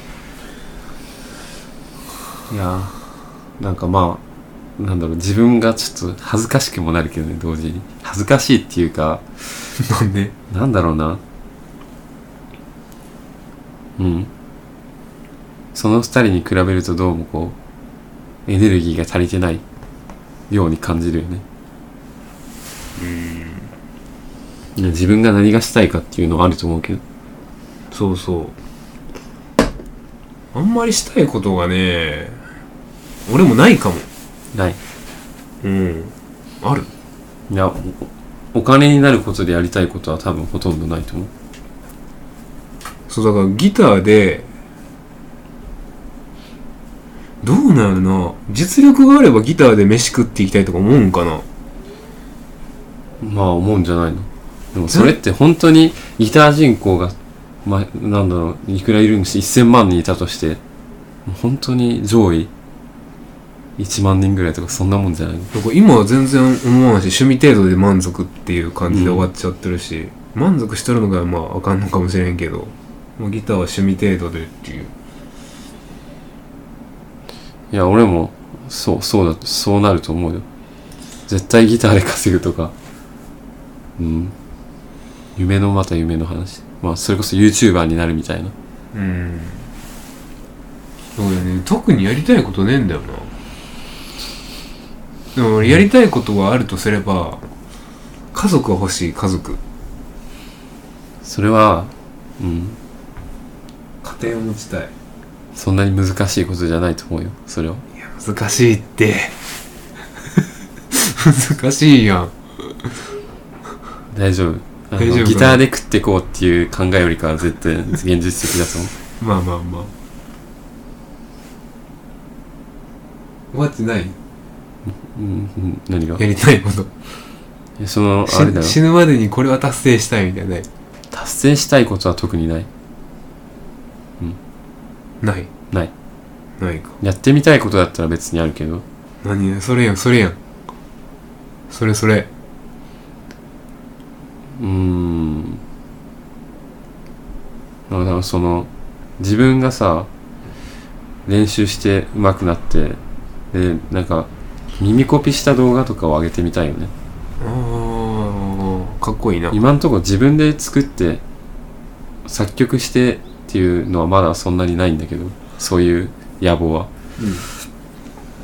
いやーなんかまあなんだろう自分がちょっと恥ずかしくもなるけどね同時に恥ずかしいっていうかなんでなんだろうな。うん。その二人に比べるとどうもこう、エネルギーが足りてないように感じるよね。うん。自分が何がしたいかっていうのはあると思うけど。そうそうあんまりしたいことがね俺もないかもない。うんあるいや、おお金になることでやりたいことは多分ほとんどないと思う。そうだからギターでどうなるな実力があればギターで飯食っていきたいとか思うんかなまあ思うんじゃないのでもそれって本当にギター人口が、まあ、なんだろういくらいるんです1000万人いたとしてもう本当に上位1万人ぐらいとかそんなもんじゃないのなんか今は全然思わないし趣味程度で満足っていう感じで終わっちゃってるし、満足しとるのがまああかんのかもしれんけどもうギターは趣味程度でっていういや俺もそうそうだそうなると思うよ絶対ギターで稼ぐとかうん夢のまた夢の話まあそれこそ YouTuber になるみたいなうんそうだよね特にやりたいことねえんだよなでも俺やりたいことがあるとすれば家族は欲しい家族それはうん家庭を持ちたいそんなに難しいことじゃないと思うよそれは難しいって 難しいやん大丈夫あの大丈夫かなギターで食ってこうっていう考えよりかは絶対現実的だとまあ思、まあまあ終わってないううんうん、何がやりたいこといやそのあれだ死死ろぬまでにこれは達成したいみたいなない達成したいことは特にないないないないかやってみたいことだったら別にあるけど何それやんそれやんそれそれうーんなんだろうその自分がさ練習して上手くなってでなんか耳コピした動画とかを上げてみたいよねああかっこいいな今んとこ自分で作って作曲してっていうのはまだそんなにないんだけどそういう野望は